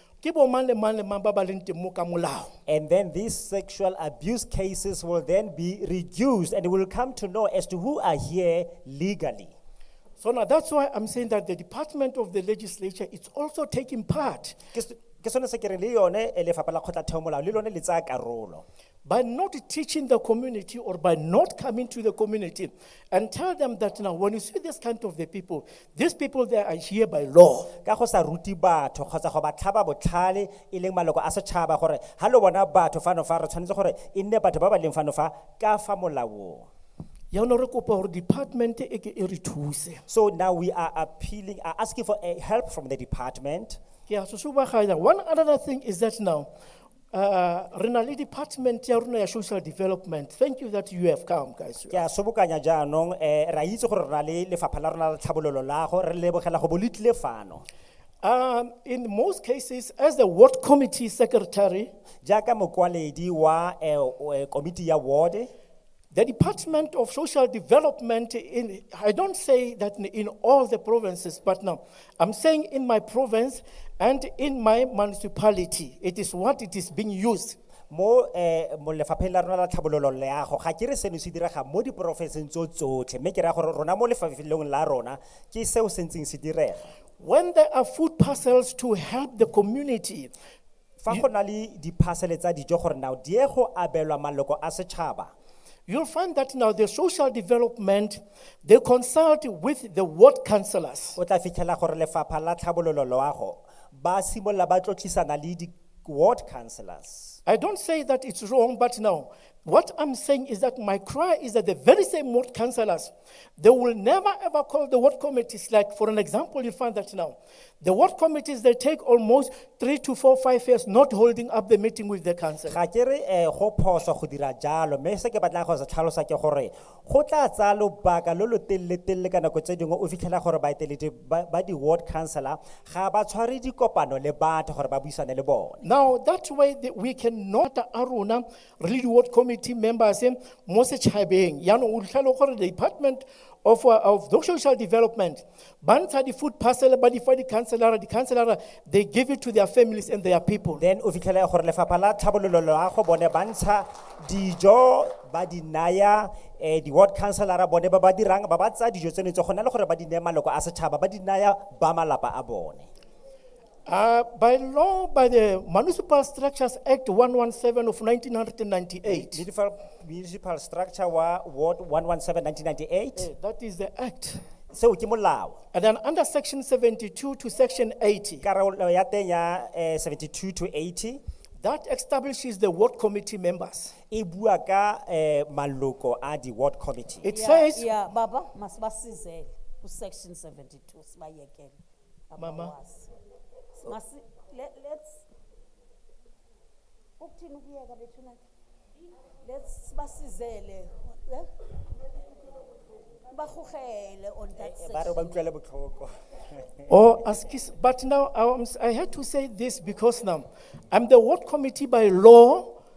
ke bo mang le mang le mang ba ba leng teng mo ka molao And then these sexual abuse cases will then be reduced and we will come to know as to who are here legally. so now that's why i'm saying that the department of the legislature is also taking part Ke s- ke sone se ke reng le yone, eh, lefapha la kgotlatheomolao le lone le tsaya karolo. by not teaching the community or by not coming to the community and tell them that now when you see this kind of the people these people they are here by law Ka go sa ruti batho kgotsa go ba tlhaba botlhale, e leng maloko a setšhaba gore, ha lo bona batho fano fa, re tshwanetse gore e nne batho ba ba leng fano fa ka fa molaong. yaanong re kopa gore department e ke e re thuse So now we are appealing, are asking for eh, help from the department. ke a sosobaganya one another thing is that now uh, re na le department ya rona ya social development thank you that you have come guys ke a sobokanya jaanong eh ra itse gore re na le lefapha la rona la tlhabololo lago re lebogela go bo le tlile fano Um, in most cases, as the ward committee secretary, jaaka mokwaledi wa eh, o- eh, komiti ya ward the Department of Social Development, in, I don't say that in, in all the provinces, but now I'm saying in my province and in my municipality, it is what it is being used. mo eh mo lefapheng la rona la tlhabololo leago ga ke re seno se direga mo diporofenseng tso tsotlhe mme ke raya gore rona mo lefafelong la rona ke seo se ntseng se direga When there are food parcels to help the community, fa go na le diphasele tsa dijo gore nao di ye go abelwa maloko a setšhaba you'll find that now the social development, they consult with the ward councillors. o tla fitlhela gore lefapha la tlhabololo loago ba simolola ba tlotlisana le di-ward councillors I don't say that it's wrong, but no. What I'm saying is that my cry is that the very same ward councillors, they will never ever call the ward committees. Like, for an example, you find that now. The ward committees, they take almost three to four, five years not holding up the meeting with the council. ga ke re eh go phoso go dira jalo mme se ke batlang go se tlhalosa ke gore go tla tsaya lobaka lo lo telele-telele ka nako tse dingwe o fitlhela gore baeteledi ba ba di-ward councillor ga ba tshware dikopano le batho gore ba buisane le bone Now, that way that we cannot, Aruna, really the ward committee members, eh, Moses Chabeng, Yano Ulchalokor, the Department of, uh, of the Social Development, Banta the food parcel, but if the councillor, the councillor, they give it to their families and their people. then o fitlhela gore lefapha la tlhabololo loago bone ba ntsha dijo ba di naya eh di-ward councillora bone ba ba dirang ba ba tsaya dijo tseno tse go na le gore ba di neye maloko a setšhaba ba di naya ba malapa a bone Uh, by law, by the Municipal Structures Act one one seven of nineteen hundred and ninety-eight, Municipal- municipal structure wa ward 117 1998 that is the act. seo ke molao And then under section seventy-two to section eighty, karolo ya teng ya eh, 72 to 80 that establishes the ward committee members. e bua ka eh, maloko a di-ward committee It Yeah, says. Yeah, baba, masibasizele, section seventy-two, sibayekele. Mama. abawazi. Masi, let, let's. Ukuthini ukuyeka bethu na? Let's sibasizele, eh? Bahugele on that Eh, ba re ba utlwele section. botlhoko Or as kis- but now I was- I had to say this because now I'm the ward committee by law